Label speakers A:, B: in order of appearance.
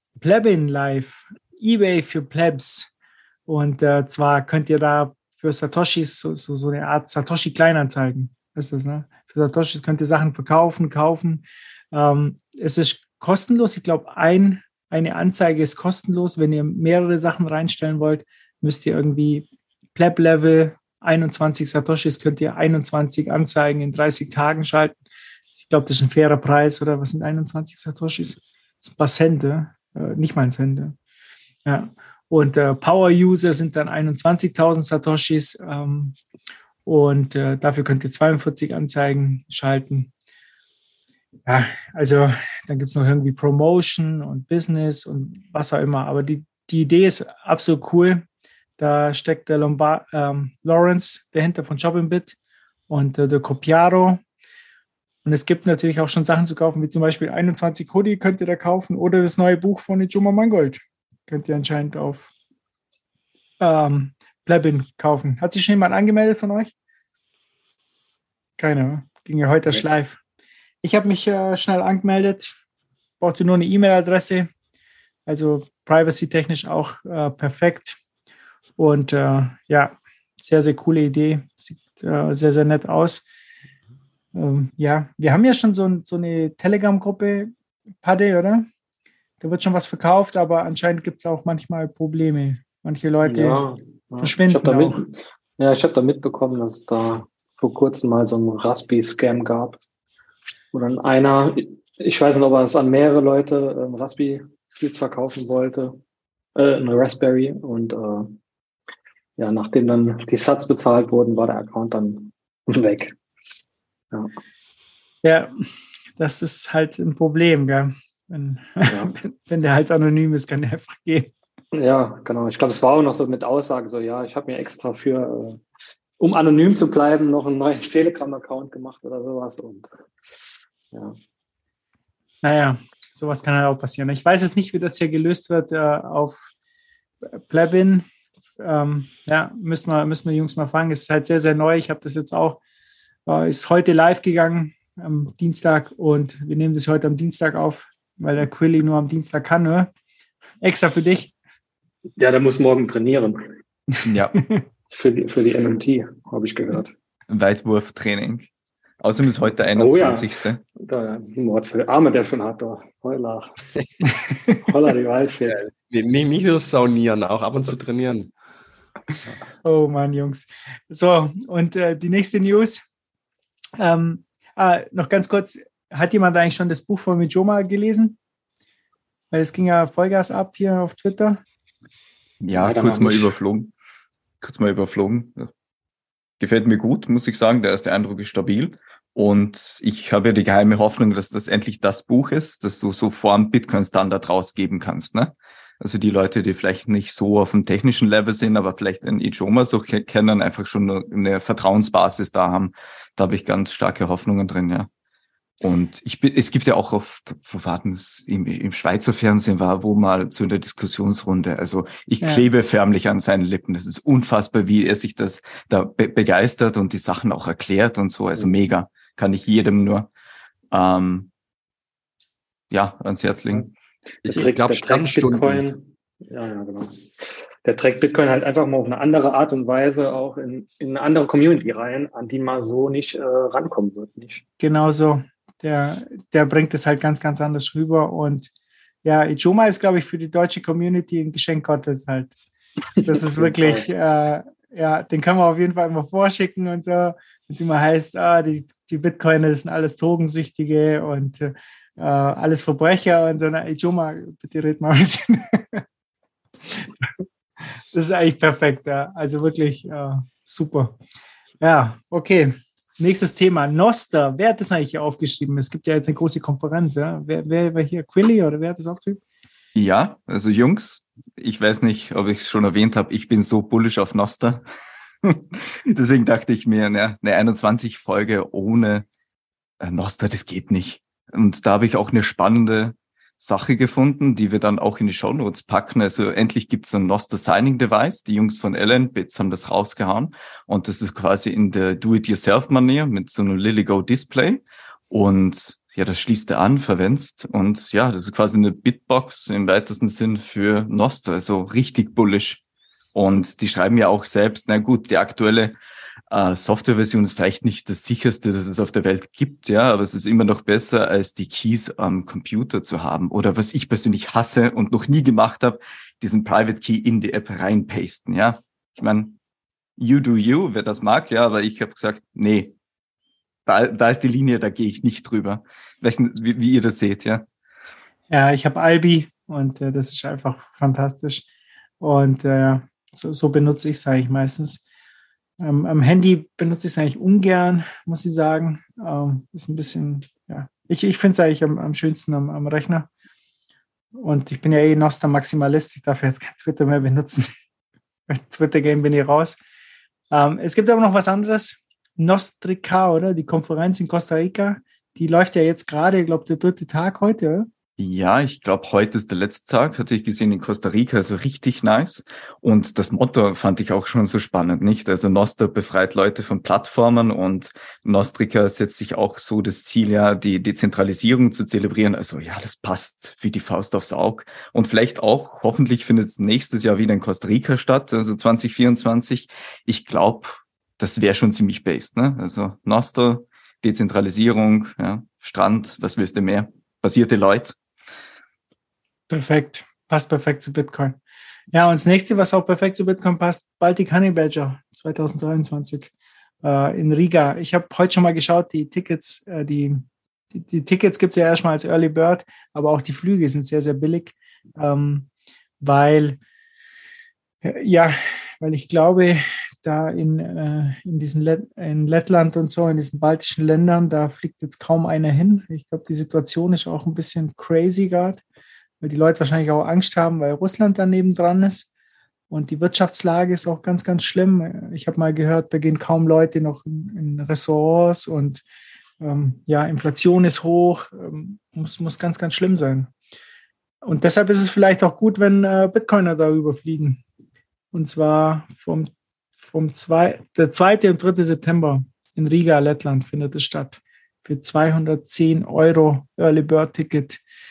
A: Plebin live, eBay für Plebs. Und äh, zwar könnt ihr da für Satoshis so, so, so eine Art Satoshi-Kleinanzeigen. Ist das, ne? Für Satoshis könnt ihr Sachen verkaufen, kaufen. Ähm, es ist kostenlos. Ich glaube, ein, eine Anzeige ist kostenlos. Wenn ihr mehrere Sachen reinstellen wollt, müsst ihr irgendwie Pleb-Level 21 Satoshis könnt ihr 21 Anzeigen in 30 Tagen schalten. Ich glaube, das ist ein fairer Preis, oder was sind 21 Satoshis? Das sind ein paar Cente, äh, nicht mal ein Cent. Ja. Und äh, Power-User sind dann 21.000 Satoshis ähm, und äh, dafür könnt ihr 42 Anzeigen schalten. Ja, also dann gibt es noch irgendwie Promotion und Business und was auch immer. Aber die, die Idee ist absolut cool. Da steckt der Lombard, ähm, Lawrence dahinter von Shoppingbit und äh, der Copiaro. Und es gibt natürlich auch schon Sachen zu kaufen, wie zum Beispiel 21 Hoodie könnt ihr da kaufen oder das neue Buch von Ijoma Mangold. Könnt ihr anscheinend auf ähm, Plebin kaufen. Hat sich schon jemand angemeldet von euch? Keine, ging ja heute erst live. Ich habe mich äh, schnell angemeldet, brauchte nur eine E-Mail-Adresse, also privacy-technisch auch äh, perfekt. Und äh, ja, sehr, sehr coole Idee. Sieht äh, sehr, sehr nett aus. Ähm, ja, wir haben ja schon so, so eine Telegram-Gruppe, Padde, oder? Da wird schon was verkauft, aber anscheinend gibt es auch manchmal Probleme. Manche Leute ja, verschwinden
B: ich auch. Mit, ja, ich habe da mitbekommen, dass es da vor kurzem mal so einen Raspi-Scam gab, wo dann einer, ich weiß nicht, ob er es an mehrere Leute ähm, Raspi-Seeds verkaufen wollte, äh, eine Raspberry und äh, ja, nachdem dann die Sats bezahlt wurden, war der Account dann weg.
A: Ja, ja das ist halt ein Problem, gell? Wenn, ja. wenn der halt anonym ist, kann der einfach gehen.
B: Ja, genau. Ich glaube, es war auch noch so mit Aussage, so ja, ich habe mir extra für, äh, um anonym zu bleiben, noch einen neuen Telegram-Account gemacht oder sowas. Und ja.
A: Naja, sowas kann halt auch passieren. Ich weiß jetzt nicht, wie das hier gelöst wird äh, auf Plebin. Ähm, ja, müssen wir, müssen wir Jungs mal fragen. Es ist halt sehr, sehr neu. Ich habe das jetzt auch, äh, ist heute live gegangen am Dienstag und wir nehmen das heute am Dienstag auf, weil der Quilly nur am Dienstag kann, ne? Extra für dich.
B: Ja, der muss morgen trainieren.
C: Ja.
B: für die, für die MMT, habe ich gehört.
C: Weitwurftraining. Außerdem ist heute der 21.
B: Oh ja. Da, Mord für Arme, der schon hat, da. Heulach. Holla die Waldfee.
D: Nee, nicht nur saunieren, auch ab und zu trainieren.
A: Oh Mann, Jungs. So, und äh, die nächste News. Ähm, ah, noch ganz kurz, hat jemand eigentlich schon das Buch von Mijoma gelesen? Weil es ging ja Vollgas ab hier auf Twitter.
C: Ja, ja kurz mal überflogen. Kurz mal überflogen. Gefällt mir gut, muss ich sagen. Der erste Eindruck ist stabil. Und ich habe ja die geheime Hoffnung, dass das endlich das Buch ist, das du so vor dem Bitcoin-Standard rausgeben kannst. Ne? Also die Leute, die vielleicht nicht so auf dem technischen Level sind, aber vielleicht ein Ijoma so kennen, einfach schon eine Vertrauensbasis da haben. Da habe ich ganz starke Hoffnungen drin, ja. Und ich bin, es gibt ja auch auf, warten im, im Schweizer Fernsehen war, wo mal zu einer Diskussionsrunde. Also ich ja. klebe förmlich an seinen Lippen. Das ist unfassbar, wie er sich das da be begeistert und die Sachen auch erklärt und so. Also mega. Kann ich jedem nur ähm, ja ans Herz legen.
B: Ich, ich glaube, Bitcoin, ja, ja, genau. Der trägt Bitcoin halt einfach mal auf eine andere Art und Weise auch in, in eine andere Community rein, an die man so nicht äh, rankommen wird. Nicht?
A: Genau so. Der, der bringt es halt ganz, ganz anders rüber. Und ja, Ijoma ist, glaube ich, für die deutsche Community ein Geschenk Gottes halt. Das ist wirklich, äh, ja, den kann man auf jeden Fall immer vorschicken und so. Wenn es immer heißt, ah, die, die Bitcoiner sind alles Drogensüchtige und äh, äh, alles Verbrecher und so, na, Ijoma, bitte red mal mit ihm. das ist eigentlich perfekt, ja. Also wirklich äh, super. Ja, okay. Nächstes Thema, Noster. Wer hat das eigentlich hier aufgeschrieben? Es gibt ja jetzt eine große Konferenz, ja. Wer, wer war hier? Quilly oder wer hat das aufgeschrieben?
C: Ja, also Jungs, ich weiß nicht, ob ich es schon erwähnt habe, ich bin so bullisch auf Noster. Deswegen dachte ich mir, ne, eine 21-Folge ohne äh, Noster, das geht nicht. Und da habe ich auch eine spannende Sache gefunden, die wir dann auch in die Show Notes packen. Also endlich gibt es ein Noster Signing Device. Die Jungs von Ellen Bits haben das rausgehauen. Und das ist quasi in der Do-it-yourself-Manier mit so einem LilyGo Display. Und ja, das schließt er an, verwendest. Und ja, das ist quasi eine Bitbox im weitesten Sinn für Noster. Also richtig bullish. Und die schreiben ja auch selbst, na gut, die aktuelle äh, Softwareversion ist vielleicht nicht das sicherste, das es auf der Welt gibt, ja, aber es ist immer noch besser, als die Keys am Computer zu haben. Oder was ich persönlich hasse und noch nie gemacht habe, diesen Private Key in die App reinpasten, ja. Ich meine, you do you, wer das mag, ja, aber ich habe gesagt, nee, da, da ist die Linie, da gehe ich nicht drüber. Wie, wie ihr das seht, ja.
A: Ja, ich habe Albi und äh, das ist einfach fantastisch. Und äh, so, so benutze ich es eigentlich meistens. Ähm, am Handy benutze ich es eigentlich ungern, muss ich sagen. Ähm, ist ein bisschen, ja, ich, ich finde es eigentlich am, am schönsten am, am, Rechner. Und ich bin ja eh Noster Maximalist, ich darf jetzt kein Twitter mehr benutzen. Bei Twitter-Game bin ich raus. Ähm, es gibt aber noch was anderes. Nostrica, oder? Die Konferenz in Costa Rica. Die läuft ja jetzt gerade, ich glaube, der dritte Tag heute, oder?
C: Ja, ich glaube, heute ist der letzte Tag, hatte ich gesehen in Costa Rica, also richtig nice. Und das Motto fand ich auch schon so spannend, nicht? Also Nostra befreit Leute von Plattformen und Nostrica setzt sich auch so das Ziel, ja, die Dezentralisierung zu zelebrieren. Also ja, das passt wie die Faust aufs Auge. Und vielleicht auch, hoffentlich findet es nächstes Jahr wieder in Costa Rica statt, also 2024. Ich glaube, das wäre schon ziemlich based, ne? Also Nostra, Dezentralisierung, ja, Strand, was willst du mehr? Basierte Leute.
A: Perfekt. Passt perfekt zu Bitcoin. Ja, und das nächste, was auch perfekt zu Bitcoin passt, Baltic Honey Badger 2023 äh, in Riga. Ich habe heute schon mal geschaut, die Tickets, äh, die, die, die, Tickets gibt es ja erstmal als Early Bird, aber auch die Flüge sind sehr, sehr billig, ähm, weil, äh, ja, weil ich glaube, da in, äh, in diesen Let in Lettland und so, in diesen baltischen Ländern, da fliegt jetzt kaum einer hin. Ich glaube, die Situation ist auch ein bisschen crazy gerade weil die Leute wahrscheinlich auch Angst haben, weil Russland daneben dran ist. Und die Wirtschaftslage ist auch ganz, ganz schlimm. Ich habe mal gehört, da gehen kaum Leute noch in, Ressorts und ähm, ja, Inflation ist hoch, ähm, muss, muss ganz, ganz schlimm sein. Und deshalb ist es vielleicht auch gut, wenn äh, Bitcoiner darüber fliegen. Und zwar vom, vom zwei, der 2. und 3. September in Riga, Lettland findet es statt. Für 210 Euro Early Bird Ticket